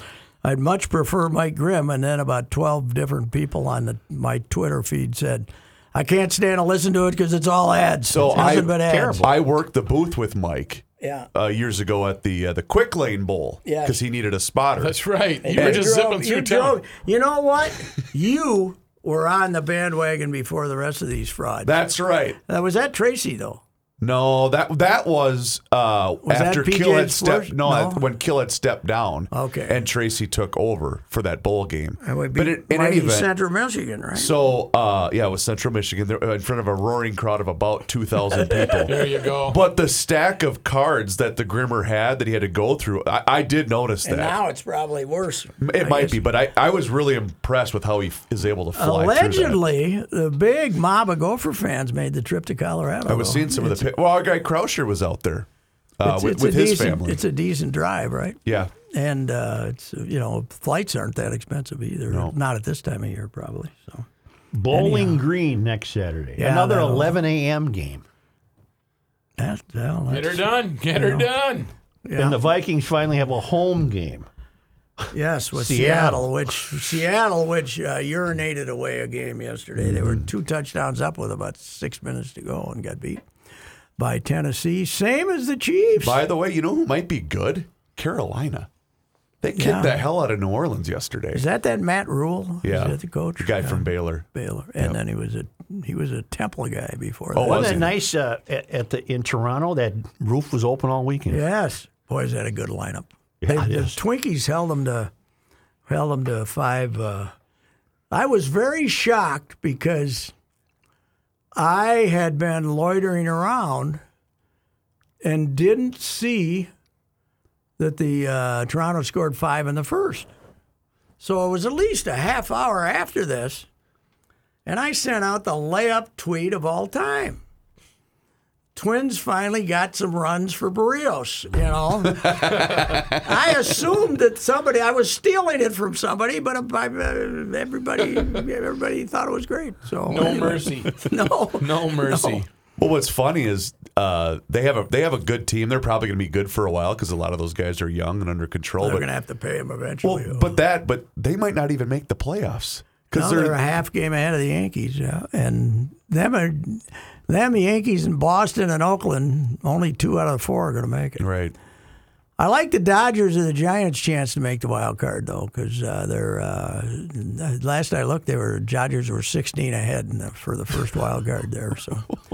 "I'd much prefer Mike Grimm," and then about twelve different people on the, my Twitter feed said, "I can't stand to listen to it because it's all ads. So it's nothing I but ads." I worked the booth with Mike Yeah. uh, years ago at the uh, the Quick Lane Bowl Yeah. because he needed a spotter. That's right. You were just drove- zipping through you town. drove- You know what? you were on the bandwagon before the rest of these frauds. That's right. Now, was that Tracy though? No, that that was, uh, that after PJ Kill had Flores? stepped. No, No? that- when Kill had stepped down. Okay. and Tracy took over for that bowl game. I would but be in, in any event, Central Michigan, right? so uh, yeah, it was Central Michigan there, in front of a roaring crowd of about two thousand people. There you go. But the stack of cards that the Grimmer had that he had to go through, I, I did notice and that. now it's probably worse. It I might guess. be, but I, I was really impressed with how he f- is able to fly through that. Allegedly, the big mob of Gopher fans made the trip to Colorado. I was seeing some of the pic- well, our guy Krauscher was out there uh, with, with a his decent, family. It's a decent drive, right? yeah, And uh, it's you know flights aren't that expensive either. Not at this time of year, probably. So Bowling Green next Saturday. Yeah, Another that'll- 11 a.m. game. that's, well, Get her that's done. Get her done. Yeah. And the Vikings finally have a home game. yes with Seattle. Seattle, which Seattle, which uh, urinated away a game yesterday. They Mm-hmm. were two touchdowns up with about six minutes to go and got beat by Tennessee. Same as the Chiefs. By the way, you know who might be good? Carolina. They kicked Yeah. the hell out of New Orleans yesterday. Is that that Matt Rule? yeah, Is that the coach? guy from Yeah. Baylor. Baylor, and then he was a he was a Temple guy before. Oh, that. was Wasn't that he? nice uh, at, at the in Toronto? That roof was open all weekend. yes, boy, is that a good lineup? Yeah, They- it the is. Twinkies held them to held them to five. Uh, I was very shocked because I had been loitering around and didn't see that the uh, Toronto scored five in the first. So it was at least a half hour after this And I sent out the layup tweet of all time. Twins finally got some runs for Barrios, you know. I assumed that somebody, I was stealing it from somebody, but I, I- everybody everybody thought it was great. So No mercy. No. No mercy. Well, what's funny is uh, they have a they have a good team. They're probably going to be good for a while because a lot of those guys are young and under control. They're but going to have to pay him well, eventually. but that but they might not even make the playoffs No, because they're, they're a half game ahead of the Yankees, yeah. and them are them the Yankees and Boston and Oakland. Only two out of the four are going to make it. right. I like the Dodgers or the Giants' chance to make the wild card though, because uh, they're uh, last I looked, they were Dodgers were sixteen ahead in the, for the first wild card there. So